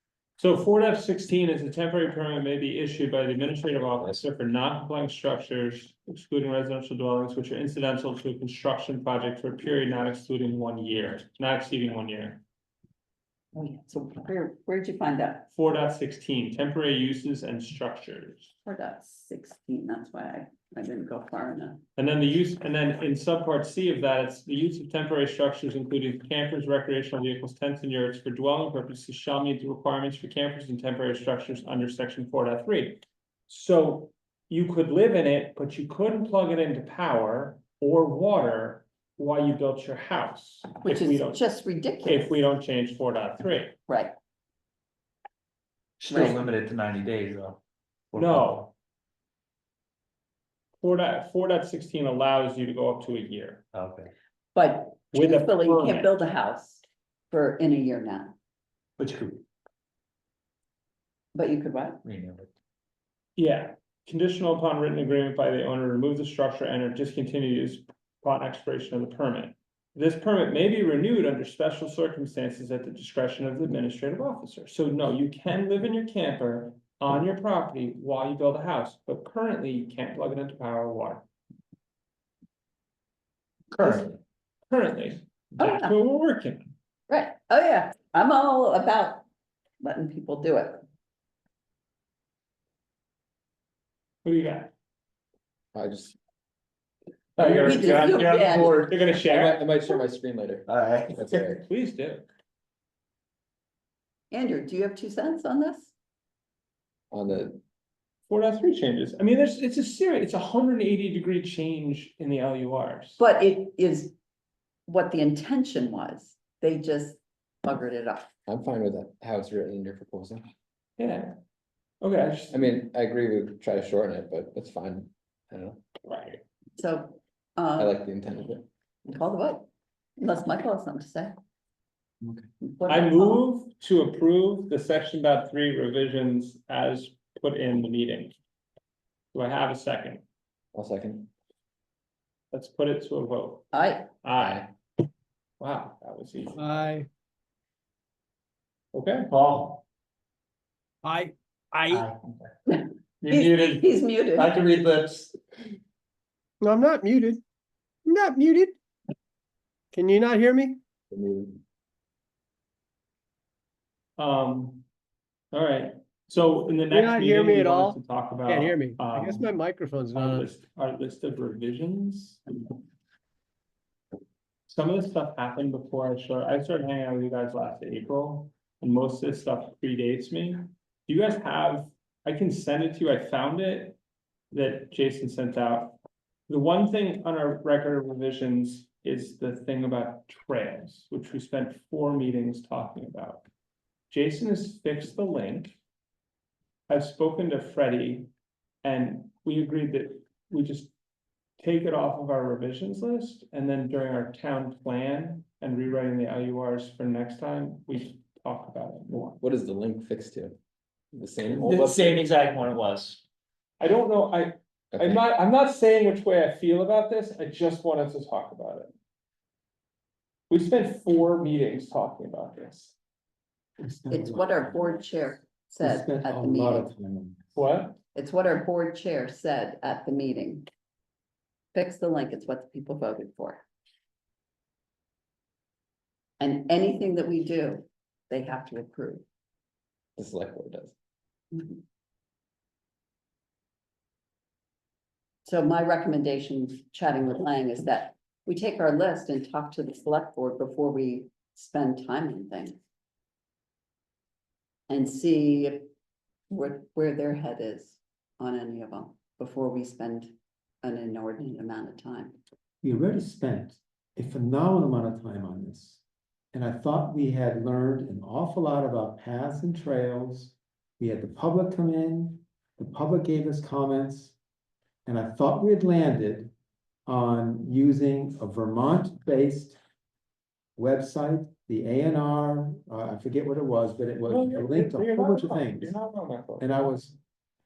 So four F sixteen is a temporary permit may be issued by the administrative officer for non-compliant structures. Excluding residential dwellings which are incidental to a construction project for a period not excluding one year, not exceeding one year. Oh, yeah, so where, where'd you find that? Four dot sixteen, temporary uses and structures. Four dot sixteen, that's why I, I didn't go far enough. And then the use, and then in subpart C of that, it's the use of temporary structures including campers, recreational vehicles, tents and yurts for dwelling purposes shall meet the requirements for campers and temporary structures under section four point three. So you could live in it, but you couldn't plug it into power or water while you built your house. Which if we is don't- just If we ridiculous, don't change four point three. right? Still Right. limited to ninety days though. no. Four dot, four dot sixteen allows you to go up to a year. Okay, But With a truthfully, you permit. can't build a house for in a year now, but you could but you could what? rename it. Yeah, conditional upon written agreement by the owner, to remove the structure and or discontinue use upon expiration of the permit. This permit may be renewed under special circumstances at the discretion of the administrative officer. So no, you can live in your camper on your property while you build a house, but currently you can't plug it into power or water. Currently, Currently, Oh, that's yeah. what we're working. on. Right, oh yeah, I'm all about letting people do it. What do you got? I just, Oh, you're, We you're on- did- you're on yeah. the board. You're gonna I share? might, I might share my screen later. alright. That's all right. Please do. Andrew, do you have two cents on this? On the, Four dot three changes. I mean, there's, it's a serious, it's a hundred and eighty degree change in the LURs. But it is what the intention was, they just buggered it up. I'm fine with that, how it's written in your proposal. Yeah. Okay, I just, I mean, I agree, we could try to shorten it, but it's fine. I don't know. right, So, I uh, like the intent of it. call the vote, unless Michael has something to say. Okay. What do I call? move to approve the section dot three revisions as put in the meeting. Do I have a second? I'll second. Let's put it to a vote. I, Aye. Wow, that was easy. I, Okay, Paul. I, I, Aye. You're he's, muted. he's muted. I can read lips. no, I'm not muted. I'm Not muted. Can you not hear me? Remove- Um. All right, so in the You're next. not hear meeting, me we at wanted all? to Talk about. Can't hear me. I guess um, my microphone's not Our on. list, our list of revisions. Some of this stuff happened before I started, I started hanging out with you guys last April, and most of this stuff predates me. Do you guys have, I can send it to you, I found it, that Jason sent out. The one thing on our record of revisions is the thing about trails, which we spent four meetings talking about. Jason has fixed the link. I've spoken to Freddie and we agreed that we just take it off of our revisions list, and then during our town plan and rewriting the LURs for next time, we talk about it more. What is the link fixed to? The same? old The website? same exact one it was. I don't know, I, I'm Okay. not, I'm not saying which way I feel about this, I just wanted to talk about it. We spent four meetings talking about this. It's what our board chair said Spent at the a lot meeting. of time on What? It's what our board chair said at the meeting. Fix the link, it's what the people voted for. And anything that we do, they have to approve. The select board does. So my recommendation, chatting with Lang, is that we take our list and talk to the select board before we spend time on things. And see if- where, where their head is on any of them, before we spend an inordinate amount of time. we already spent a phenomenal amount of time on this. And I thought we had learned an awful lot about paths and trails. We had the public come in, the public gave us comments. And I thought we had landed on using a Vermont-based website, the A and R, uh, I forget what it was, but it was it linked to a whole bunch of things. You're not wrong, Michael. And I was.